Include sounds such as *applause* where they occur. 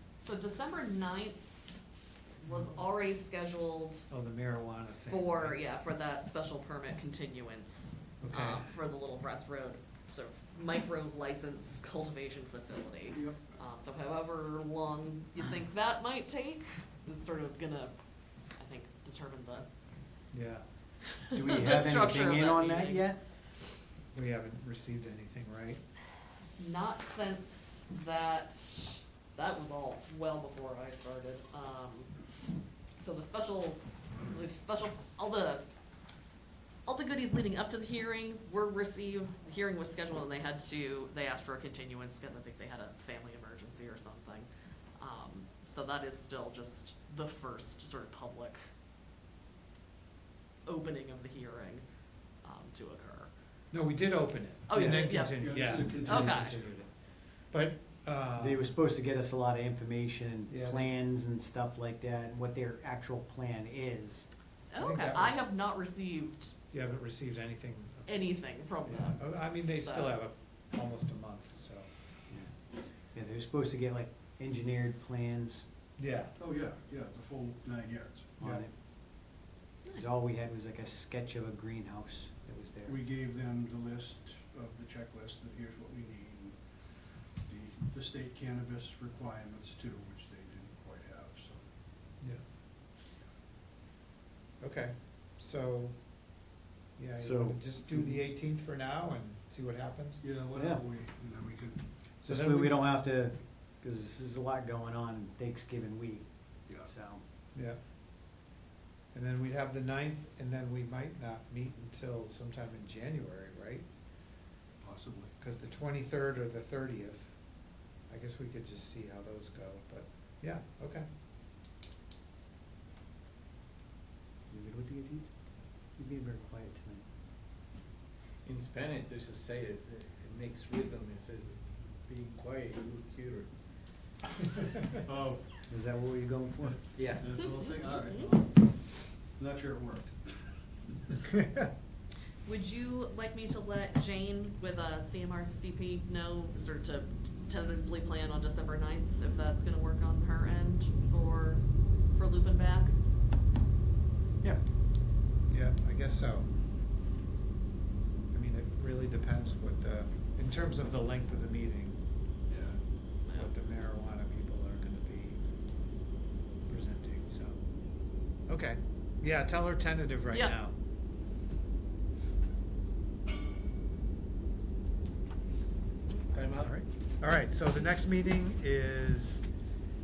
So December ninth was already scheduled Oh, the marijuana thing. for, right? yeah, for that special permit continuance. Okay. uh, For the Little Breast Road, sort of micro license cultivation facility. Yep. Um, so however long you think that might take, is sort of gonna, I think, determine the, Yeah, Do we *laughs* the have structure of anything in on that meeting. yet? we haven't received anything, right? Not since that, that was all well before I started, um, so the special, the special, all the, all the goodies leading up to the hearing were received, the hearing was scheduled and they had to, they asked for a continuance because I think they had a family emergency or something. Um, so that is still just the first sort of public opening of the hearing, um, to occur. No, we did open it. Oh, you and then did, yeah. continued, Yeah, Yeah. and you then continued. Okay. continued it. But, uh, They were supposed to get us a lot of information Yeah. and plans and stuff like that, and what their actual plan is. I think Okay, that I was- have not received you haven't received anything. anything from them. Yeah, I mean, they still So- have a, almost a month, so, Yeah, they were supposed to get like engineered plans yeah. Oh, yeah, yeah, the full nine yards. on Yeah. it. 'Cause all we had was like a sketch of a greenhouse that was there. We gave them the list of the checklist, that here's what we need, and the, the state cannabis requirements too, which they didn't quite have, so. Yeah. Okay, so, yeah, you So- wanna just do the eighteenth for now and see what happens? Yeah, why Yeah. don't we, and then we could, So This then way we- we don't have to, because this is a lot going on Thanksgiving week, yeah, so. Yeah. And then we'd have the ninth, and then we might not meet until sometime in January, right? possibly. Cause the twenty-third or the thirtieth, I guess we could just see how those go, but, yeah, okay. You good with the eighteenth? You're being very quiet tonight. In Spanish, there's a say it, it makes rhythm, it says, being quiet, you look cuter. *laughs* Oh, Is that what we were going for? Yeah. that's all thing, all right, well, not sure it worked. Would you like me to let Jane with uh, a CMRCP know, sort of to tentatively plan on December ninth, if that's gonna work on her end for, for looping back? Yeah. Yeah, I guess so. I mean, it really depends what the, in terms of the length of the meeting, Yeah. what the marijuana people are gonna be presenting, so. Okay, yeah, tell her tentative right Yeah. now. Time out. Alright, alright, so the next meeting is